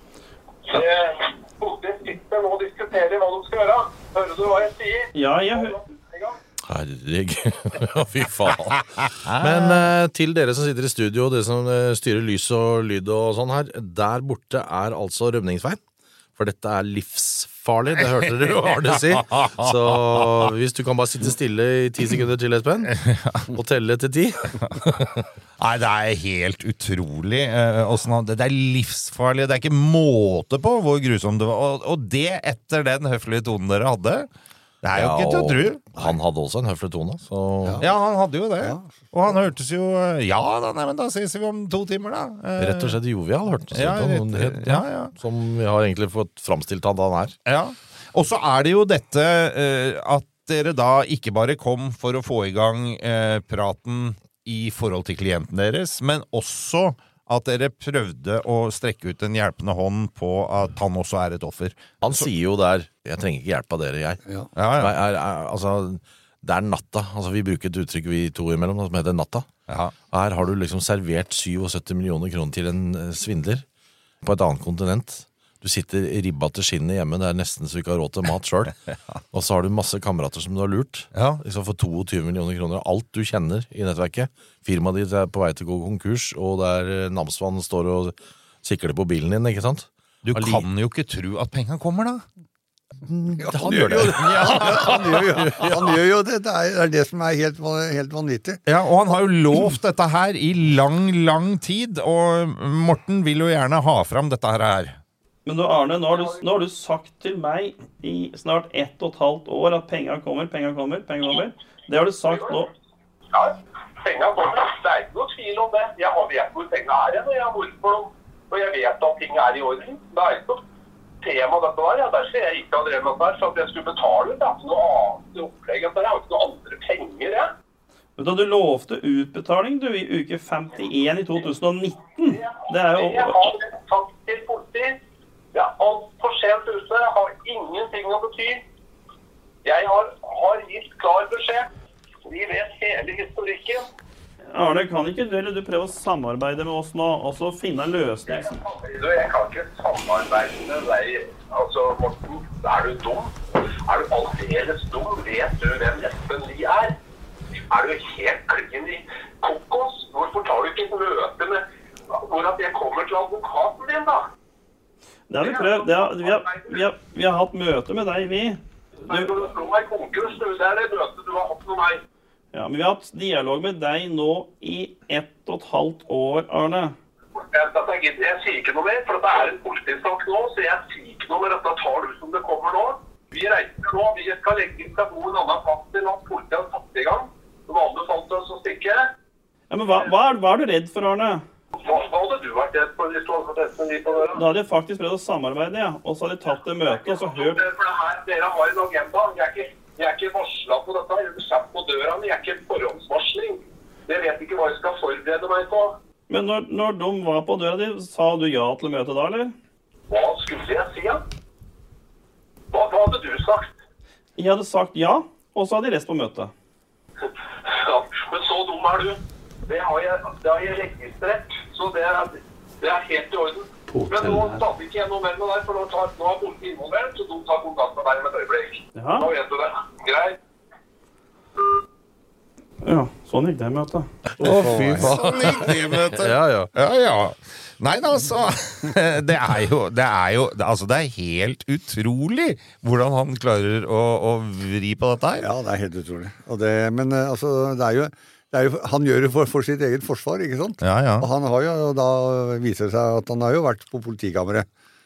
Det- Politiet sitter nå og diskuterer hva de skal gjøre. Hører du hva jeg sier? Ja, jeg hø- Herregud, fy faen. Men eh, til dere som sitter i studio, og dere som eh, styrer lys og lyd og sånn her, der borte er altså rømningsveien. For dette er livsfarlig, det hørte dere jo Arne si. Så hvis du kan bare sitte stille i ti sekunder til, Espen, og telle til ti Nei, det er helt utrolig. eh, åssen han- det, det er livsfarlig. Det er ikke måte på hvor grusomt det var. Og, og det etter den høflige tonen dere hadde. Det er jo ikke til å tro. Han hadde også en høflig tone, så Ja, han hadde jo det. Ja. Og han hørtes jo eh, Ja da, nei, men da ses vi om to timer, da. Eh, rett og slett jovial, hørtes det Ja, ut som. rett- Helt- ja, ja. Som vi har egentlig fått framstilt han da han er. Ja. Og så er det jo dette eh, at dere da ikke bare kom for å få i gang eh, praten i forhold til klienten deres, men også at dere prøvde å strekke ut en hjelpende hånd på at han også er et offer. Han sier jo der 'Jeg trenger ikke hjelp av dere, jeg'. Ja. Ja, ja. Nei, er, er, altså, det er natta. Altså, vi bruker et uttrykk vi to imellom da, som heter natta. Ja. Her har du liksom servert 77 millioner kroner til en eh, svindler på et annet kontinent. Du sitter i ribba til skinnet hjemme, det er nesten så du ikke har råd til mat sjøl. Og så har du masse kamerater som du har lurt. Ja. Liksom for 22 millioner kroner. Alt du kjenner i nettverket. Firmaet ditt er på vei til å gå konkurs, og der eh, namsmannen står og sikler på bilen din, ikke sant? Du Alli- kan jo ikke tro at penga kommer, da. Han gjør det. Han gjør jo, han gjør jo det. Det er, det er det som er helt, van- helt vanvittig. Ja, Og han har jo lovt dette her i lang, lang tid, og Morten vil jo gjerne ha fram dette her. Men nå, Arne, nå har, du, nå har du sagt til meg i snart ett og et halvt år at penga kommer, penga kommer, penga kommer. Det har du sagt nå. Ja, penga kommer. Det er ikke noe tvil om det. Jeg har- vet hvor penga er hen, og jeg har vært for dem. Og jeg vet at ting er i orden. Det er ikke noe tema dette der. Ja, derfor jeg ikke hadde drevet med dette her, for at jeg skulle betale. Det er ikke noe annet opplegg. enn det. Jeg har ikke noe andre penger, jeg. Vet Du du lovte utbetaling du i uke 51 i 2019. Det er Jeg jo har sagt til politiet jeg er altfor sent ute, jeg har ingenting å bety. Jeg har, har gitt klar beskjed. Vi vet hele historikken. Arne, kan ikke du, eller du prøve å samarbeide med oss nå og så finne en løsning? som- Du, jeg kan ikke samarbeide med deg. Altså, Morten, er du dum? Er du aldeles dum? Vet du hvem Espen Lie er? Er du helt klin i kokos? Hvorfor tar du ikke et møte med hvor at jeg kommer til advokaten din, da? Det har vi prøvd. Det har, vi, har, vi, har, vi har hatt møte med deg, vi. Nei, når du slår meg i konkurs, du, det er det møtet du har hatt med meg. Ja, men vi har hatt dialog med deg nå i ett og et halvt år, Arne. Jeg, jeg, gidder- jeg sier ikke noe mer, for det er en politisak nå, så jeg sier ikke noe mer. Dette tar du som det kommer nå. Vi reiser nå, vi skal legge inn bo en annen plass til at politiet har satt i gang. Som sånn, alle falt oss å stikke. Ja, men hva, hva, er, hva er du redd for, Arne? Hva, hva hadde du vært redd for hvis du hadde fått Espen Lie på døra? Da hadde jeg faktisk prøvd å samarbeide, ja. og så hadde jeg tatt det altså. møtet og så hørt For det her, dere har en agenda. Jeg er ikke, jeg er ikke varsla på dette. Jeg er satt på døra, men jeg er ikke forhåndsvarsling. Jeg vet ikke hva jeg skal forberede meg på. Men når, når de var på døra di, sa du ja til møtet da, eller? Hva skulle jeg si, da? Hva, hva hadde du sagt? Jeg hadde sagt ja, og så hadde de reist på møtet. Ja, men så dum er du. Det har jeg, det har jeg registrert, så det er, det er helt i orden. Men nå snakker ikke jeg noe mer med deg, for nå, tar, nå er politiet involvert, så de tar kontakt med deg med et øyeblikk. Ja, Nå vet du det. Greit. ja sånn gikk det møtet. Å, fy faen! Ja, ja. Ja, ja. Nei da, altså. Det er jo, det er jo altså, Det er helt utrolig hvordan han klarer å, å vri på dette her. Ja, det er helt utrolig. Og det, men eh, altså, det er jo, det er jo Han gjør det for, for sitt eget forsvar, ikke sant? Ja, ja. Og han har jo, og da viser det seg at han har jo vært på politikammeret.